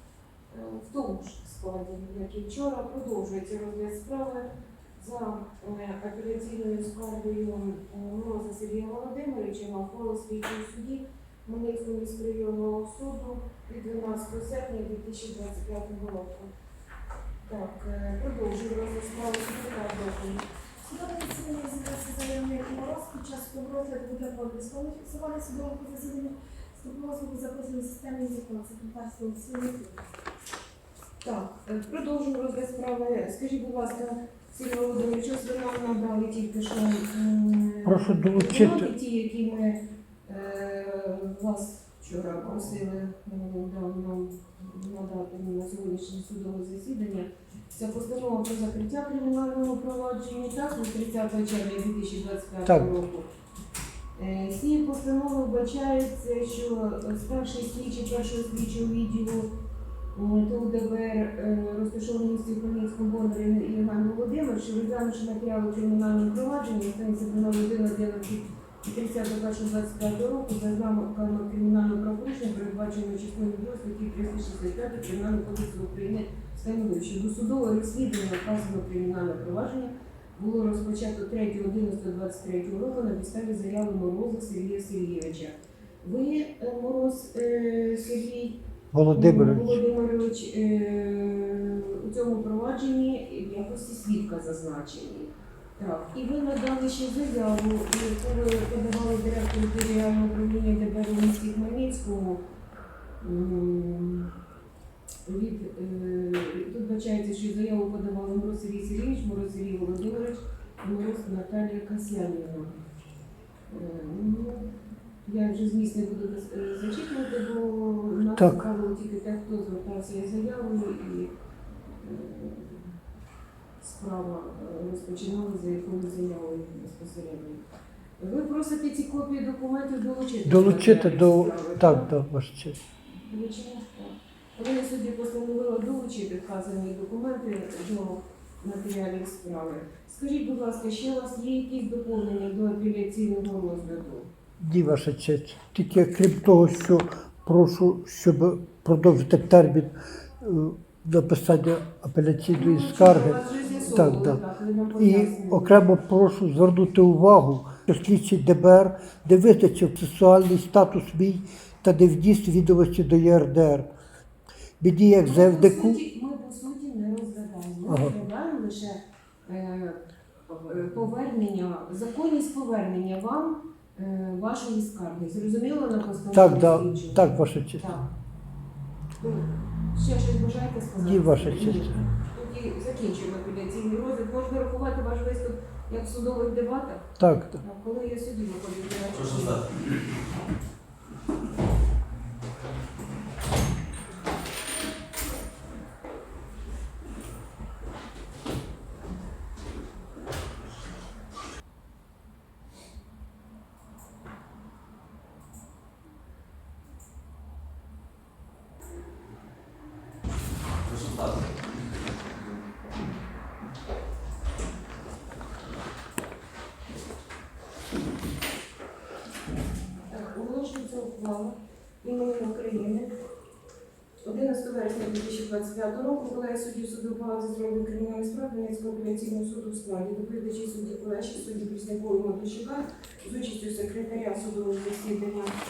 в тому ж складі, як і вчора, продовжується розгляд справи за е, апеляційною скаргою е, Мороза Сергія Володимировича на ухвалу слідчого судді Хмельницького міськрайонного суду від 12 серпня 2025 року. Так, е, продовжую розгляд справи обов'язково фіксувати судового засідання вступного звуку записаної системи і закон секретарського суду. Так, е, продовжуємо розгляд справи. Скажіть, будь ласка, Сергій Володимирович, ось ви нам надали тільки що Прошу долучити. ті, які ми е, вас вчора просили да, нам надати на сьогоднішнє судове засідання. Це постанова про закриття кримінального провадження так, від 30 червня 2025 Так. року. Е, З цієї постанови вбачається, що старший слідчий першого слідчого відділу ТУДБР е, розташований місті Хмельницькому Бондарі Євген Володимир, що розглянувши матеріали кримінального провадження, станеться про 1 11 30.1.25 року за знаками кримінального правопорушення, передбаченого частиною 2 статті 365 Кримінального кодексу України, встановив, що досудове розслідування вказаного кримінального провадження було розпочато 3.11.23 року на підставі заяви Мороза Сергія Сергійовича. Ви, е, Мороз е, Сергій Володимирович. Е, у цьому провадженні в якості свідка зазначені. Так, і ви надали ще заяву, яку ви подавали директору територіального управління ДБР у місті Хмельницькому. Від, тут бачається, що заяву подавали Мороз Сергій Сергійович, Мороз Сергій Володимирович Мороз Наталія Касьянівна. Е, ну, я вже зміст не буду зачитувати, бо нас Так. цікавило тільки те, хто звертався із заявою і е, справа е, розпочинала за якою заявою безпосередньо. Ви просите ці копії документів долучити? Долучити до до. матеріалів справи, Так, так, ваша честь. Долучення? Так. Вони судді постановила долучити вказані документи до матеріалів справи. Скажіть, будь ласка, ще у вас є якісь доповнення до апеляційного розгляду? Ні, ваша честь. Тільки крім того, що прошу, щоб продовжити термін е, написання апеляційної скарги. Ну, вже Так, так. І окремо прошу звернути увагу, що слідчий ДБР не визначив процесуальний статус мій та не вніс відомості до ЄРДР. Мені як заявнику. ми по суті не розглядаємо. Ага. Лише е, е, повернення, законність повернення вам е, вашої скарги. Зрозуміло на постанову? Так, да, слідчого? так, ваша честь. Так. Ну, Ще щось бажаєте сказати? Ні, ваша честь. Тоді закінчуємо апеляційний розгляд. Можна рахувати ваш виступ як в судових дебатах. Так, так. А коли я судді виходить, Прошу стати. Прошу стати. Так, оголошується ухвала імені України. 11 вересня 2025 року колегія суддів суду палати зробив кримінальні справи Донецького апеляційного суду в складі. Доповідачі судді Полещі, судді Пріснякової Матушика з участю секретаря судового засідання